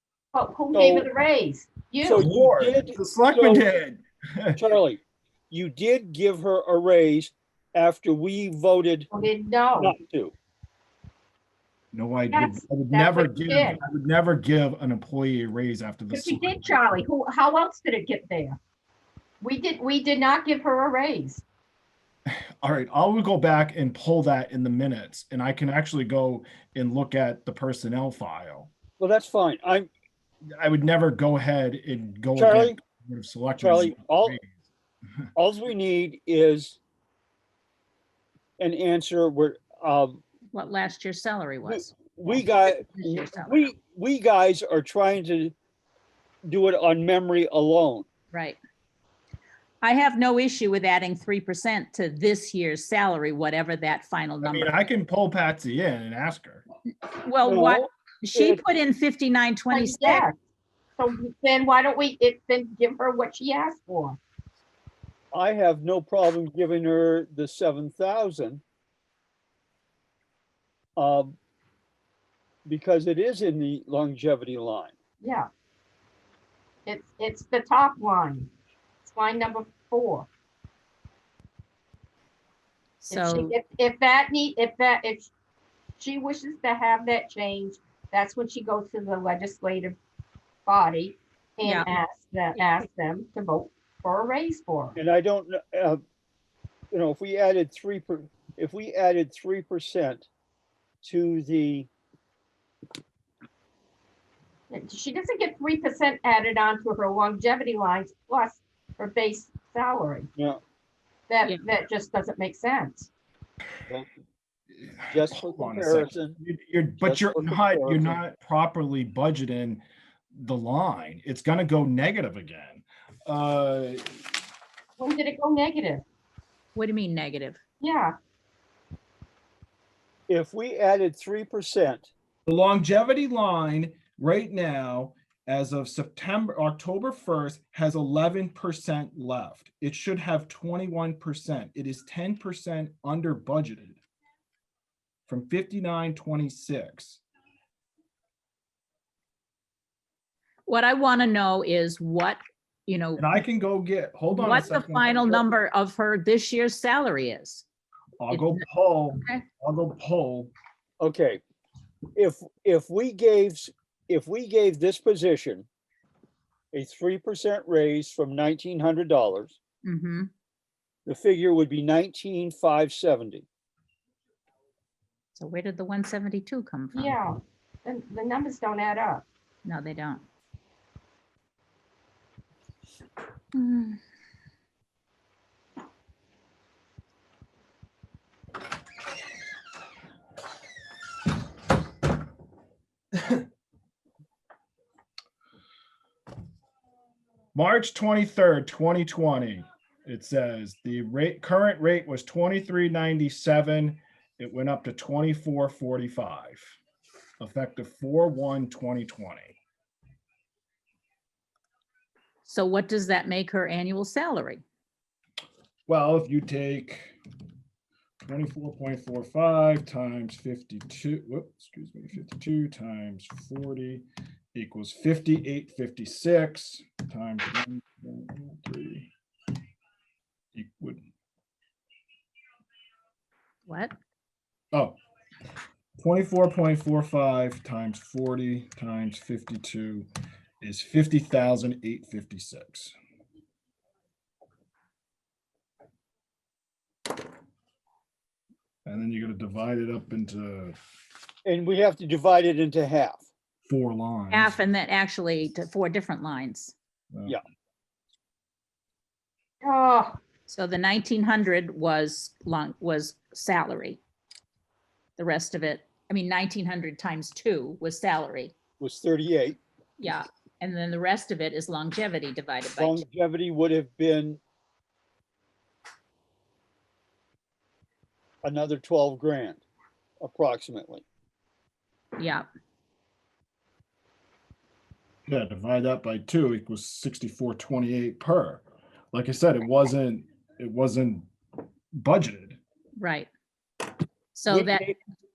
Who- Who So- gave it a raise? So You, you did, The selectman So- did. Charlie, you did give her a raise after we voted Well, then no. not to. No, I did, I That's- would that's never what you give, did. I would never give an employee a raise after the. If we select- did, Charlie, who, how else did it get there? We did, we did not give her a raise. All right, I will go back and pull that in the minutes and I can actually go and look at the personnel file. Well, that's fine. I'm, I would never go ahead and go. Charlie, Select. Charlie, all, Alls we need is an answer where, um, what last year's salary was. we got, This year's salary. we, we guys are trying to do it on memory alone. Right. I have no issue with adding three percent to this year's salary, whatever that final I mean, number. I can pull Patsy in and ask her. Well, what, No, she it- put in fifty-nine Like, twenty-six. yeah. So then why don't we, it, then give her what she asked for? I have no problem giving her the seven thousand. Um, because it is in the longevity line. Yeah. It's, it's the top line. It's line number four. If So, she, if, if that need, if that, if she wishes to have that change, that's when she goes to the legislative body Yeah. and asks that, Yeah. ask them to vote for a raise for her. And I don't, kn- uh, you know, if we added three per, if we added three percent to the, And She doesn't get three percent added on to her longevity lines plus her base salary. you know, That, Yeah. that just doesn't make sense. just for Hold on a second. comparison, You- You're, but Just you're look at the not, you're origin. not properly budgeting the line. It's gonna go negative again. Uh, When did it go negative? what do you mean negative? Yeah, if we added three percent, the longevity line right now, as of September, October first, has eleven percent left. It should have twenty-one percent. It is ten percent under budgeted from fifty-nine twenty-six. What I want to know is what, you know, And I can go get, hold on a what the second. final number of her this year's salary is. I'll go poll, Okay. I'll go poll. okay. If, if we gave, s- if we gave this position a three percent raise from nineteen hundred dollars, hmm the figure would be nineteen five seventy. So where did the one seventy-two come from? yeah. And the numbers don't add up. No, they don't. Hmm. March twenty-third, twenty twenty, it says the rate, current rate was twenty-three ninety-seven. It went up to twenty-four forty-five, effective four one twenty twenty. So what does that make her annual salary? Well, if you take twenty-four point four five times fifty-two, whoop, excuse me, fifty-two times forty equals fifty-eight fifty-six times one point one three. It would, What? oh, twenty-four point four five times forty times fifty-two is fifty thousand eight fifty-six. And then you're gonna divide it up into And we have to divide it into half. four lines. Half and then actually to four different lines. Uh, yeah. Oh, So the nineteen hundred was long, was salary. The rest of it, I mean, nineteen hundred times two was salary. was thirty-eight. Yeah. And then the rest of it is longevity divided by two. Longevity would have been another twelve grand approximately. Yeah. Yeah, divide that by two equals sixty-four twenty-eight per. Like I said, it wasn't, it wasn't budgeted. Right. So Would that, make-